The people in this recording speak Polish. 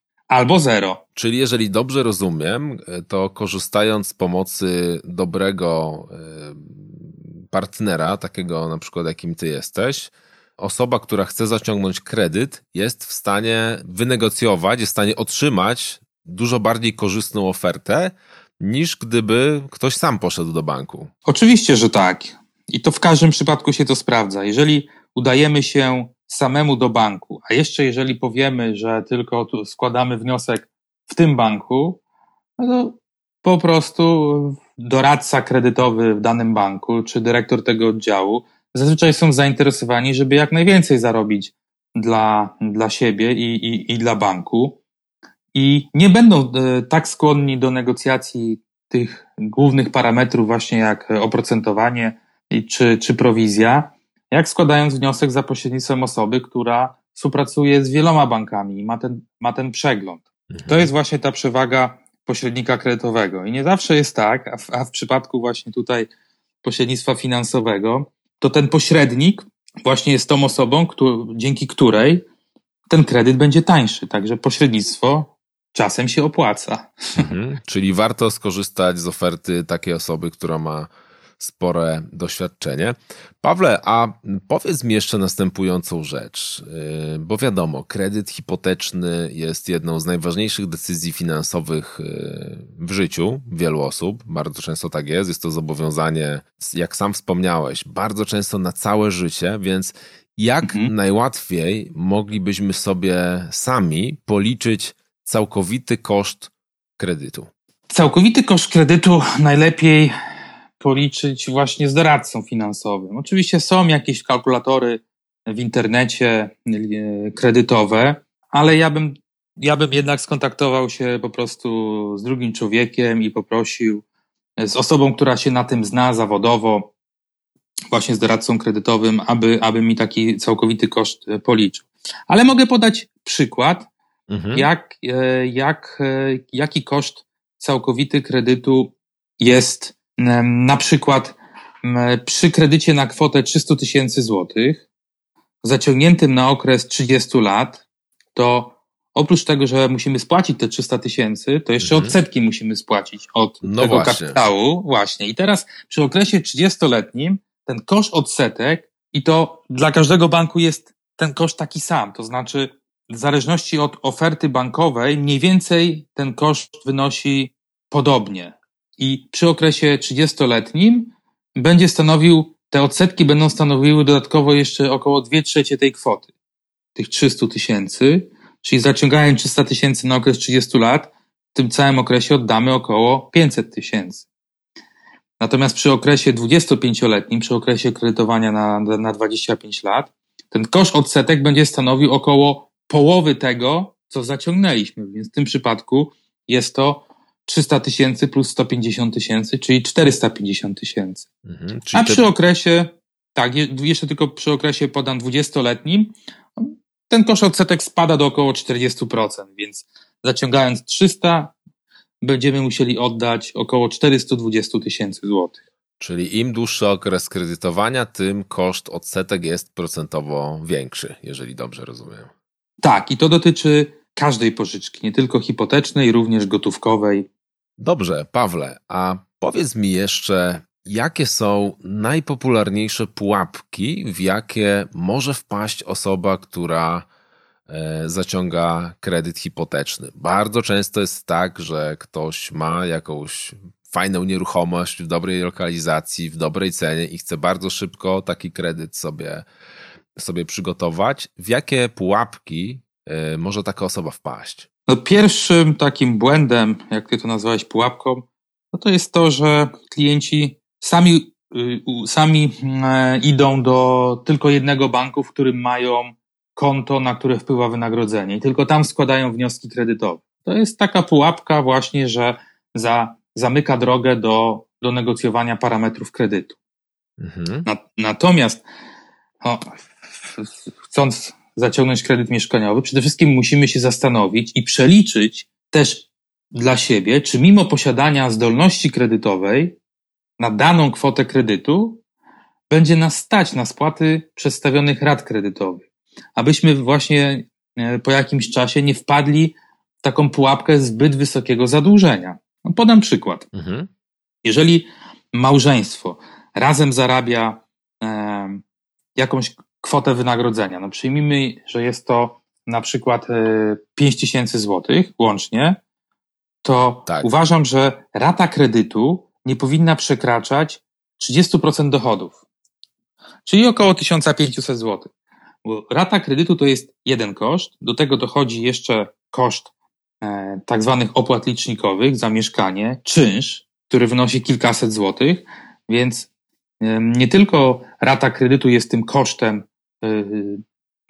Albo zero. Czyli jeżeli dobrze rozumiem, to korzystając z pomocy dobrego partnera, takiego na przykład jakim ty jesteś, osoba, która chce zaciągnąć kredyt, jest w stanie wynegocjować, jest w stanie otrzymać dużo bardziej korzystną ofertę, niż gdyby ktoś sam poszedł do banku. Oczywiście, że tak. I to w każdym przypadku się to sprawdza. Jeżeli udajemy się samemu do banku, a jeszcze jeżeli powiemy, że tylko składamy wniosek w tym banku, no to po prostu doradca kredytowy w danym banku, czy dyrektor tego oddziału zazwyczaj są zainteresowani, żeby jak najwięcej zarobić dla, dla siebie i, i, i dla banku. I nie będą e, tak skłonni do negocjacji tych głównych parametrów, właśnie jak oprocentowanie czy, czy prowizja, jak składając wniosek za pośrednictwem osoby, która współpracuje z wieloma bankami i ma ten, ma ten przegląd. Mhm. To jest właśnie ta przewaga pośrednika kredytowego. I nie zawsze jest tak, a w, a w przypadku właśnie tutaj pośrednictwa finansowego, to ten pośrednik właśnie jest tą osobą, dzięki której ten kredyt będzie tańszy. Także pośrednictwo czasem się opłaca. Mhm. Czyli warto skorzystać z oferty takiej osoby, która ma spore doświadczenie. Pawle, a powiedz mi jeszcze następującą rzecz, y, bo wiadomo, kredyt hipoteczny jest jedną z najważniejszych decyzji finansowych y, w życiu wielu osób. Bardzo często tak jest. Jest to zobowiązanie, jak sam wspomniałeś, bardzo często na całe życie, więc jak mhm. najłatwiej moglibyśmy sobie sami policzyć całkowity koszt kredytu? Całkowity koszt kredytu najlepiej policzyć właśnie z doradcą finansowym. Oczywiście są jakieś kalkulatory w internecie e, kredytowe, ale ja bym, ja bym jednak skontaktował się po prostu z drugim człowiekiem i poprosił z osobą, która się na tym zna zawodowo, właśnie z doradcą kredytowym, aby, aby mi taki całkowity koszt e, policzył. Ale mogę podać przykład, mhm. jak, e, jak, jaki koszt całkowity kredytu jest na przykład przy kredycie na kwotę 300 tysięcy złotych, zaciągniętym na okres 30 lat, to oprócz tego, że musimy spłacić te 300 tysięcy, to jeszcze mhm. odsetki musimy spłacić od no tego właśnie. kapitału. Właśnie. I teraz przy okresie 30-letnim ten koszt odsetek i to dla każdego banku jest ten koszt taki sam. To znaczy, w zależności od oferty bankowej, mniej więcej ten koszt wynosi podobnie i przy okresie 30-letnim będzie stanowił, te odsetki będą stanowiły dodatkowo jeszcze około 2 trzecie tej kwoty, tych 300 tysięcy, czyli zaciągając 300 tysięcy na okres 30 lat, w tym całym okresie oddamy około 500 tysięcy. Natomiast przy okresie 25-letnim, przy okresie kredytowania na, na 25 lat, ten koszt odsetek będzie stanowił około połowy tego, co zaciągnęliśmy. Więc w tym przypadku jest to 300 tysięcy plus 150 tysięcy, czyli 450 tysięcy. Mhm, A przy te... okresie, tak, jeszcze tylko przy okresie podam 20-letnim, ten koszt odsetek spada do około 40%, więc zaciągając 300, będziemy musieli oddać około 420 tysięcy złotych. Czyli im dłuższy okres kredytowania, tym koszt odsetek jest procentowo większy, jeżeli dobrze rozumiem. Tak, i to dotyczy każdej pożyczki, nie tylko hipotecznej, również gotówkowej. Dobrze, Pawle, a powiedz mi jeszcze, jakie są najpopularniejsze pułapki, w jakie może wpaść osoba, która e, zaciąga kredyt hipoteczny. Bardzo często jest tak, że ktoś ma jakąś fajną nieruchomość w dobrej lokalizacji, w dobrej cenie i chce bardzo szybko taki kredyt sobie, sobie przygotować. W jakie pułapki e, może taka osoba wpaść? No pierwszym takim błędem, jak ty to nazwałeś pułapką, no to jest to, że klienci sami, y, sami e, idą do tylko jednego banku, w którym mają konto, na które wpływa wynagrodzenie i tylko tam składają wnioski kredytowe. To jest taka pułapka właśnie, że za, zamyka drogę do, do negocjowania parametrów kredytu. Mhm. Na, natomiast no, chcąc zaciągnąć kredyt mieszkaniowy, przede wszystkim musimy się zastanowić i przeliczyć też dla siebie, czy mimo posiadania zdolności kredytowej na daną kwotę kredytu będzie nas stać na spłaty przedstawionych rat kredytowych, abyśmy właśnie e, po jakimś czasie nie wpadli w taką pułapkę zbyt wysokiego zadłużenia. No, podam przykład. Mhm. Jeżeli małżeństwo razem zarabia e, jakąś kwotę wynagrodzenia. No przyjmijmy, że jest to na przykład 5 e, tysięcy złotych łącznie, to tak. uważam, że rata kredytu nie powinna przekraczać 30% dochodów, czyli około 1500 zł. Bo rata kredytu to jest jeden koszt, do tego dochodzi jeszcze koszt e, tak zwanych opłat licznikowych za mieszkanie, czynsz, który wynosi kilkaset złotych, więc nie tylko rata kredytu jest tym kosztem